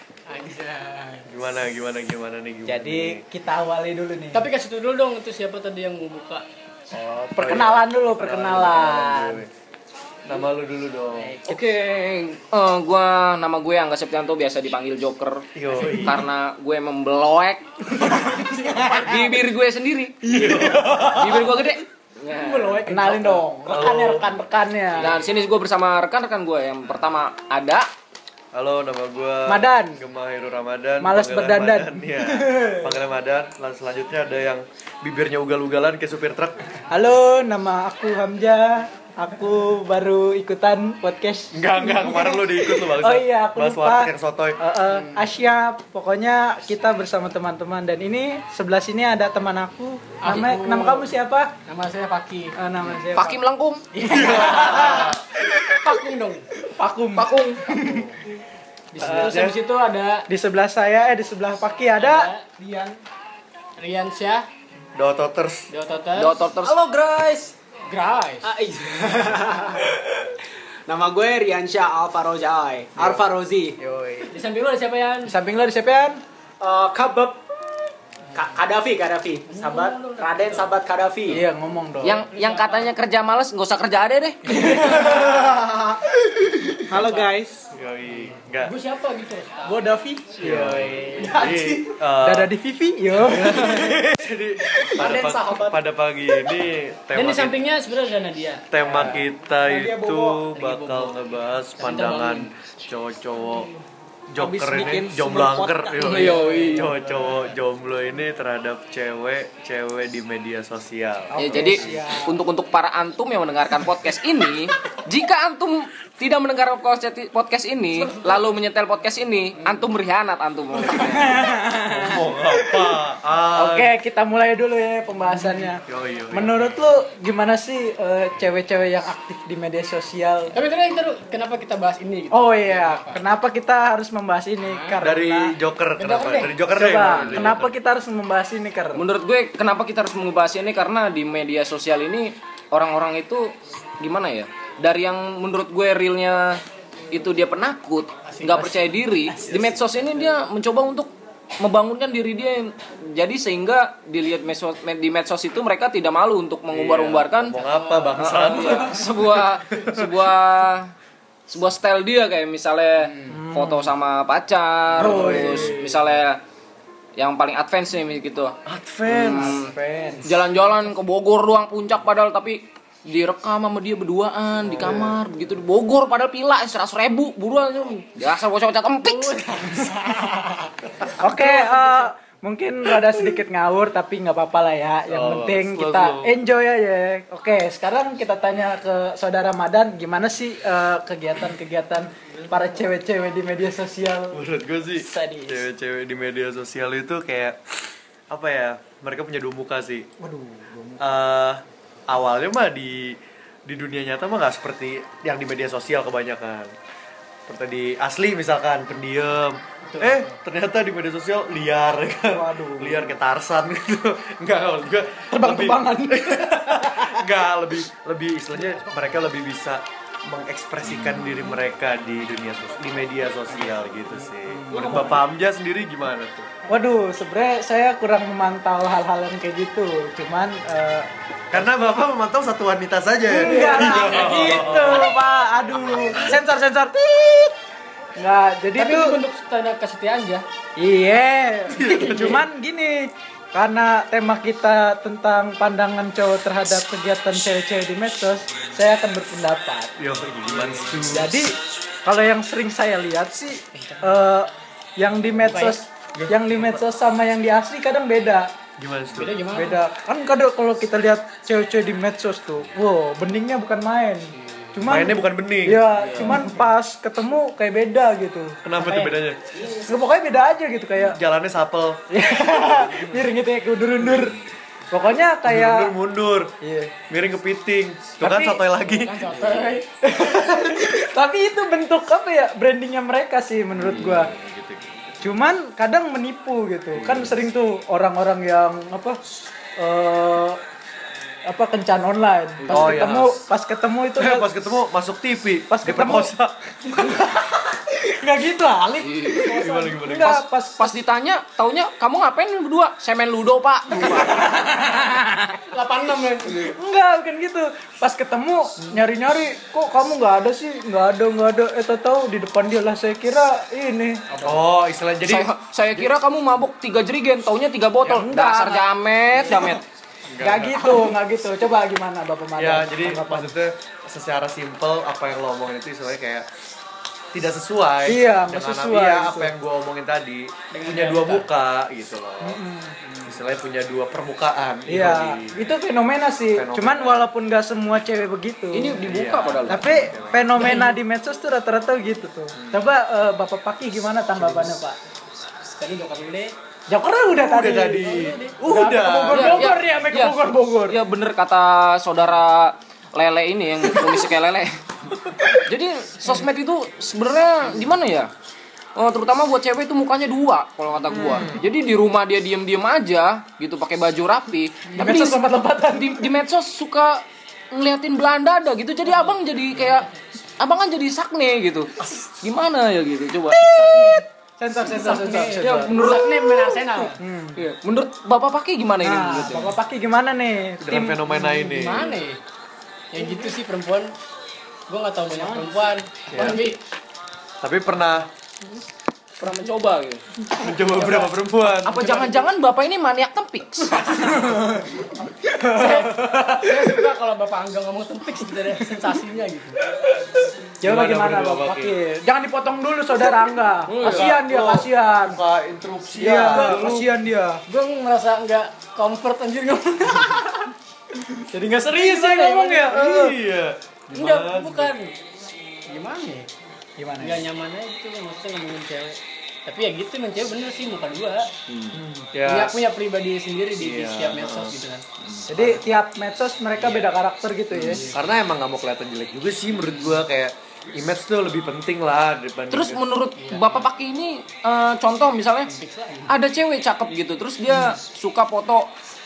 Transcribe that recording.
Gimana gimana gimana nih gimana Jadi nih? kita awali dulu nih. Tapi kasih tau dulu dong itu siapa tadi yang mau buka. Oh, perkenalan iya. dulu, perkenalan. dulu. iya. Nama lu dulu dong. Oke, eh, gua nama gue Angga Septianto biasa dipanggil Joker Yo. karena gue membeloek bibir gue sendiri. Bibir gue gede. Nah, Kenalin dong, rekannya rekan-rekannya. nah, di sini gue bersama rekan-rekan gue. Yang pertama ada Halo, nama gua Madan. Gema Heru Ramadan. Males panggilan berdandan. Madan, Iya. Panggilan Madan. Lalu selanjutnya ada yang bibirnya ugal-ugalan kayak supir truk. Halo, nama aku Hamzah. Aku baru ikutan podcast. Eh, Enggak, enggak, kemarin lu diikut lu bangsa. Oh iya, aku Bahas lupa. warteg yang sotoy. Eh, eh, Asia, pokoknya kita bersama teman-teman dan ini sebelah sini ada teman aku. Nama Aku. nama kamu siapa? Nama saya Faki. Eh, nama siapa? Pakim Melengkung. Pakung dong. Pakum. Pakung. Di situ terus habis itu ada Di sebelah saya, eh di sebelah Paki ada. Ada Rian Syah, Dototers. Deototes, Dr. Ters. Grace. Ah, Nama gue Riansyah Alfarozai. Iya. Alfarozi. Yoi. Di samping lu ada siapa Yan? Di samping lo di siapa Yan? Eh Kabab. Ka- Kadafi, Kadafi. Sahabat Raden Sahabat Kadafi. Iya, ngomong dong. Yang yang katanya kerja males, nggak usah kerja ada deh. Halo guys. Yoi. Enggak. Gue siapa gitu? Gue Davi. Yoi. Jadi, eh, Dada di Vivi, yo. jadi pada, Raden pa- sahabat. pada pagi ini Dan tema di kita sampingnya sebenarnya ada Nadia. tema kita dia itu bobo. bakal ngebahas pandangan cowok-cowok joker ini bikin sebelum jomblangker podcast. yoi. cowok-cowok jomblo ini terhadap cewek-cewek di media sosial Ya, jadi untuk untuk para antum yang mendengarkan podcast ini, jika antum tidak mendengarkan podcast- podcast ini, lalu menyetel podcast ini, antum berkhianat antum. ngomong apa Ah, Oke, kita mulai dulu ya pembahasannya. yoi, yoi. Menurut lu gimana sih eh, cewek-cewek yang aktif di media sosial? Tapi tadi kita kenapa kita bahas ini gitu? Oh iya, kenapa kita harus membahas ini? Karena dari joker kenapa deh. dari joker deh coba, dari kenapa Joker. kita harus membahas ini Hmm. karena Menurut gue, kenapa kita harus membahas ini karena di media sosial ini orang-orang itu gimana ya? Dari yang menurut gue realnya itu dia penakut, nggak percaya diri. Di medsos ini dia mencoba untuk membangunkan diri dia yang- jadi sehingga dilihat medsos, med- di medsos itu mereka tidak malu untuk mengumbar-umbarkan ngomong apa bangsat sebuah sebuah sebuah style dia kayak misalnya foto sama pacar terus misalnya yang paling advance nih gitu advance jalan-jalan ke Bogor doang puncak padahal tapi direkam sama dia berduaan di kamar begitu di Bogor padahal pila eh, seratus ribu buruan dasar bocah-bocah empik Oke, eh, mungkin rada sedikit ngawur tapi nggak apa-apa lah ya. Yang Oh, penting slow, kita slow. enjoy aja. Oke, sekarang kita tanya ke saudara Madan gimana sih eh, kegiatan-kegiatan para cewek-cewek di media sosial? menurut gue sih Sadis. cewek-cewek di media sosial itu kayak apa ya mereka punya dua muka sih waduh awalnya mah di di dunia nyata mah nggak seperti yang di media sosial kebanyakan seperti di asli misalkan pendiam eh ternyata di media sosial liar kan Waduh. liar kayak Tarzan gitu nggak maksud gue lebih- Terbang-terbangan. nggak lebih lebih istilahnya mereka lebih bisa mengekspresikan diri mereka di dunia sos- di media sosial gitu sih. Menurut Bapak Hamzah sendiri gimana tuh? Waduh, sebenarnya saya kurang memantau hal-hal yang kayak gitu. Cuman eh, Karena Bapak memantau satu wanita saja ya. enggak lah enggak gitu, Pak. Aduh, sensor sensor tit. Enggak, jadi Tapi itu tuh bentuk tanda kesetiaan aja. iya. Cuman gini, karena tema kita tentang pandangan cowok terhadap kegiatan cewek-cewek di medsos, saya akan berpendapat. Yo, Iya, gimana tuh? Jadi kalau yang sering saya lihat sih eh, yang di medsos, yang di medsos sama yang di asli kadang beda. Gimana tuh? Beda gimana? beda kan kadang kalau kita lihat cewek-cewek di medsos tuh wow beningnya bukan main cuman Mainnya bukan bening. Iya. ya cuman pas ketemu kayak beda gitu Kenapa tuh bedanya? Ya, pokoknya beda aja gitu kayak Jalannya sapel, miring gitu ya kundur-undur pokoknya mundur kayak mundur, Iya. miring ke piting. Tuh kan Tapi- sotoy lagi. tapi itu bentuk apa ya brandingnya mereka sih menurut Hmm, gua gitu. Iya, cuman kadang menipu gitu kan sering tuh orang-orang yang apa eh, apa kencan online. Pas Oh, iya. ketemu, pas ketemu itu Eh, pas ketemu masuk TV, Pas pas ketemu- diperkosa. nggak gitu Alif. gimana gimana? Nggak, pas Pas ditanya, taunya kamu ngapain berdua? Saya main ludo, Pak. 86 ya. Enggak, bukan gitu. Pas ketemu nyari-nyari, kok kamu nggak ada sih? Nggak ada, nggak ada. Eh, tahu di depan dia lah. Saya kira ini. Oh, istilahnya jadi saya, saya kira kamu mabuk tiga jerigen, taunya tiga botol. Dasar jamet, jamet. Nggak gitu, nggak gitu. Coba gimana Bapak Madang? ya jadi Tanggapan. maksudnya secara simpel apa yang lo omongin itu istilahnya kayak tidak sesuai Iya, nggak dengan apa- sesuai iya, gitu. apa yang gue omongin tadi punya dua muka gitu loh istilahnya punya dua permukaan gitu Iya, di- itu fenomena sih. Fenomena. Cuman walaupun nggak semua cewek begitu. Ini dibuka Iya. padahal. tapi fenomena di medsos tuh rata-rata gitu tuh. Coba eh, Bapak Paki gimana tanggapannya Pak? Tadi dokter dulu. Jokernya udah tadi. udah tadi Iya, Udah. udah sampai ke Bogor-Bogor Iya, ya, sampai ke iya. Bogor-Bogor. Ya bener kata saudara Lele ini yang komisi kayak Lele. Jadi sosmed itu sebenarnya gimana ya? Oh, terutama buat cewek itu mukanya dua kalau kata gua. Hmm. Jadi di rumah dia diem-diem aja gitu pakai baju rapi. Di medsos lompat-lompatan. Di, di medsos suka ngeliatin belahan dada gitu. Jadi abang jadi kayak abang kan jadi sakne gitu. Gimana ya gitu coba. Iya, Sensor, sensor, sensor. Ya, sensor. menurut Ini main Arsenal. ya, menurut Bapak Paki gimana ini Nah, menurutnya? Bapak Paki gimana nih? dengan fenomena ini Gimana ya? Yang gitu sih perempuan. Gue gak tau banyak perempuan. Iya. Tapi tapi pernah Pernah mencoba gitu. mencoba beberapa perempuan Apa jangan-jangan Bapak ini maniak tempik? saya suka kalau Bapak Angga ngomong tempik sih ada sensasinya gitu. Coba Gimana gimana menurut Bapak Bapak Paki? Jangan dipotong dulu saudara Angga. Kasihan dia, kasihan. suka interupsi Iya, kasihan dia. Gue merasa nggak comfort anjir ngomong. Jadi nggak serius saya ngomong ya. iya Enggak, Gimana? bukan. Gimana ya? Gimana? Nggak nyaman aja gitu maksudnya ngomongin cewek. Tapi ya gitu men cewek bener sih muka dua. Punya ya punya pribadi sendiri di, di Iya. setiap medsos gitu kan. Jadi tiap medsos mereka beda karakter gitu ya. karena emang nggak mau kelihatan jelek juga sih menurut gua kayak image tuh lebih penting lah gitu. daripada Terus menurut Bapak Paki ini eh, contoh misalnya ada cewek cakep gitu, terus dia suka foto